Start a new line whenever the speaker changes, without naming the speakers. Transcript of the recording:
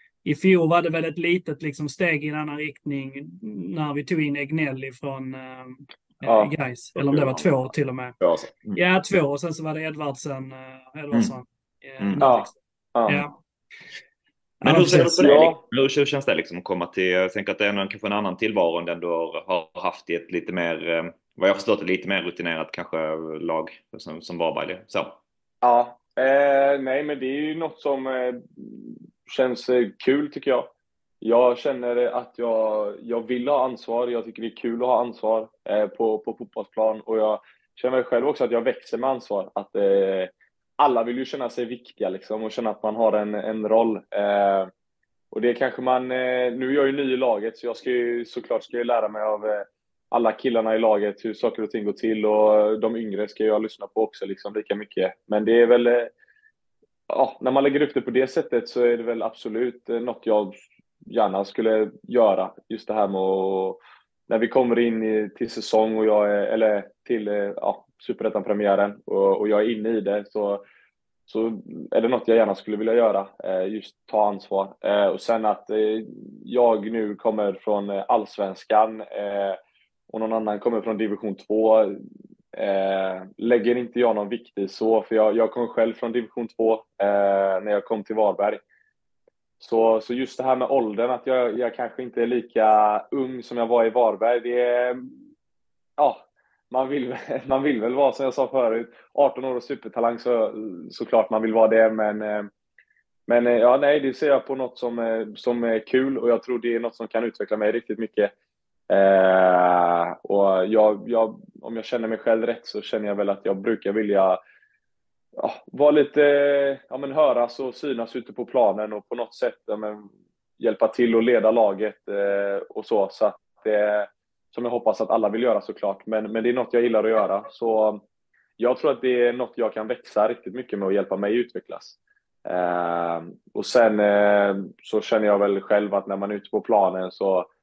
i fjol var det väl ett litet liksom, steg i en annan riktning när vi tog in Egnell ifrån eh, ja, Gais. Eller om det var två till och med.
Ja,
mm. ja två och sen så var det Edvardsen. Eh, Edvardsson.
Mm. Mm. Ja. ja. Men hur, ser du på det? Hur, hur känns det liksom att komma till, jag tänker att det är en, kanske en annan tillvaro än den du har haft i ett lite mer eh, vad jag förstått lite mer rutinerat kanske lag som, som Varberg. Så.
Ja, eh, nej men det är ju något som eh, känns eh, kul tycker jag. Jag känner att jag, jag vill ha ansvar, jag tycker det är kul att ha ansvar eh, på, på fotbollsplan och jag känner själv också att jag växer med ansvar. Att eh, alla vill ju känna sig viktiga liksom och känna att man har en, en roll. Eh, och det kanske man, eh, nu är jag ju ny i laget så jag ska ju såklart ska jag lära mig av eh, alla killarna i laget, hur saker och ting går till och de yngre ska jag lyssna på också liksom lika mycket. Men det är väl, eh, ja, när man lägger upp det på det sättet så är det väl absolut eh, något jag gärna skulle göra. Just det här med att, när vi kommer in i, till säsong och jag är, eller till eh, ja, superettan-premiären och, och, jag är inne i det så, så är det något jag gärna skulle vilja göra. Just ta ansvar. Och sen att jag nu kommer från allsvenskan och någon annan kommer från division 2 eh, lägger inte jag någon vikt i så, för jag, jag kom själv från division 2 eh, när jag kom till Varberg. Så, så just det här med åldern, att jag, jag kanske inte är lika ung som jag var i Varberg, det är, ja, man vill, man vill väl vara som jag sa förut, 18 år och supertalang så såklart man vill vara det, men eh, men eh, ja, nej, det ser jag på något som, eh, som är kul och jag tror det är något som kan utveckla mig riktigt mycket. Eh, och jag, jag, om jag känner mig själv rätt så känner jag väl att jag brukar vilja ja, vara lite, ja men höras och synas ute på planen och på något sätt ja, men, hjälpa till och leda laget eh, och så. Så att, eh, som jag hoppas att alla vill göra såklart. Men, men det är något jag gillar att göra. Så jag tror att det är något jag kan växa riktigt mycket med och hjälpa mig utvecklas. Eh, och sen eh, så känner jag väl själv att när man är ute på planen så